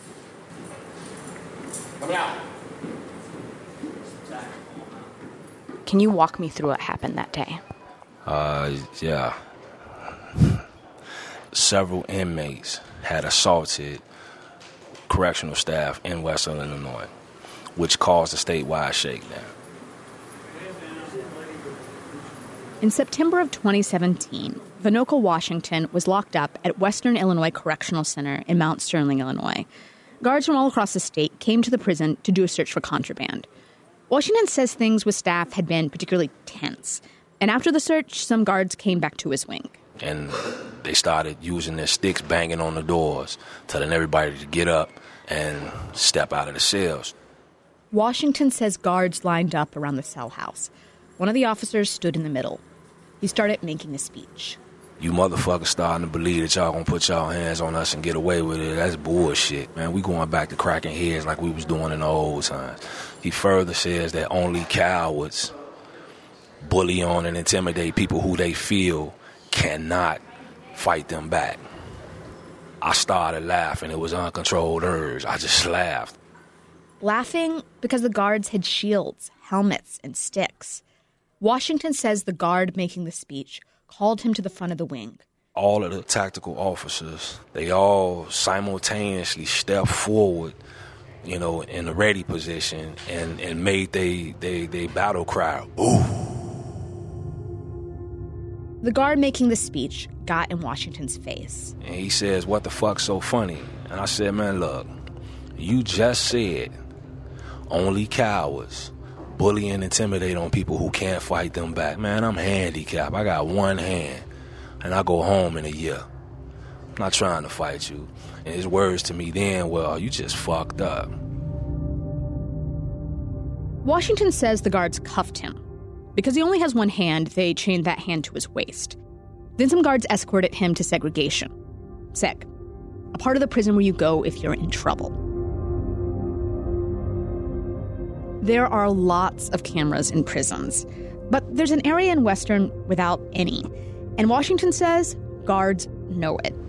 Coming out. Can you walk me through what happened that day? Uh, yeah. Several inmates had assaulted correctional staff in Western Illinois, which caused a statewide shakedown. In September of 2017, Vinocha Washington was locked up at Western Illinois Correctional Center in Mount Sterling, Illinois. Guards from all across the state came to the prison to do a search for contraband. Washington says things with staff had been particularly tense. And after the search, some guards came back to his wing. And they started using their sticks, banging on the doors, telling everybody to get up and step out of the cells. Washington says guards lined up around the cell house. One of the officers stood in the middle. He started making a speech. You motherfuckers starting to believe that y'all gonna put y'all hands on us and get away with it. That's bullshit, man. We going back to cracking heads like we was doing in the old times. He further says that only cowards bully on and intimidate people who they feel cannot fight them back. I started laughing. It was uncontrolled urge. I just laughed. Laughing because the guards had shields, helmets, and sticks. Washington says the guard making the speech called him to the front of the wing. All of the tactical officers, they all simultaneously stepped forward, you know, in a ready position and, and made they, they, they battle cry, ooh. The guard making the speech got in Washington's face. And he says, What the fuck's so funny? And I said, Man, look, you just said only cowards bully and intimidate on people who can't fight them back. Man, I'm handicapped. I got one hand, and I go home in a year. I'm not trying to fight you. And his words to me then, well, you just fucked up. Washington says the guards cuffed him. Because he only has one hand, they chained that hand to his waist. Then some guards escorted him to segregation. Seg, a part of the prison where you go if you're in trouble. There are lots of cameras in prisons, but there's an area in Western without any. And Washington says guards know it.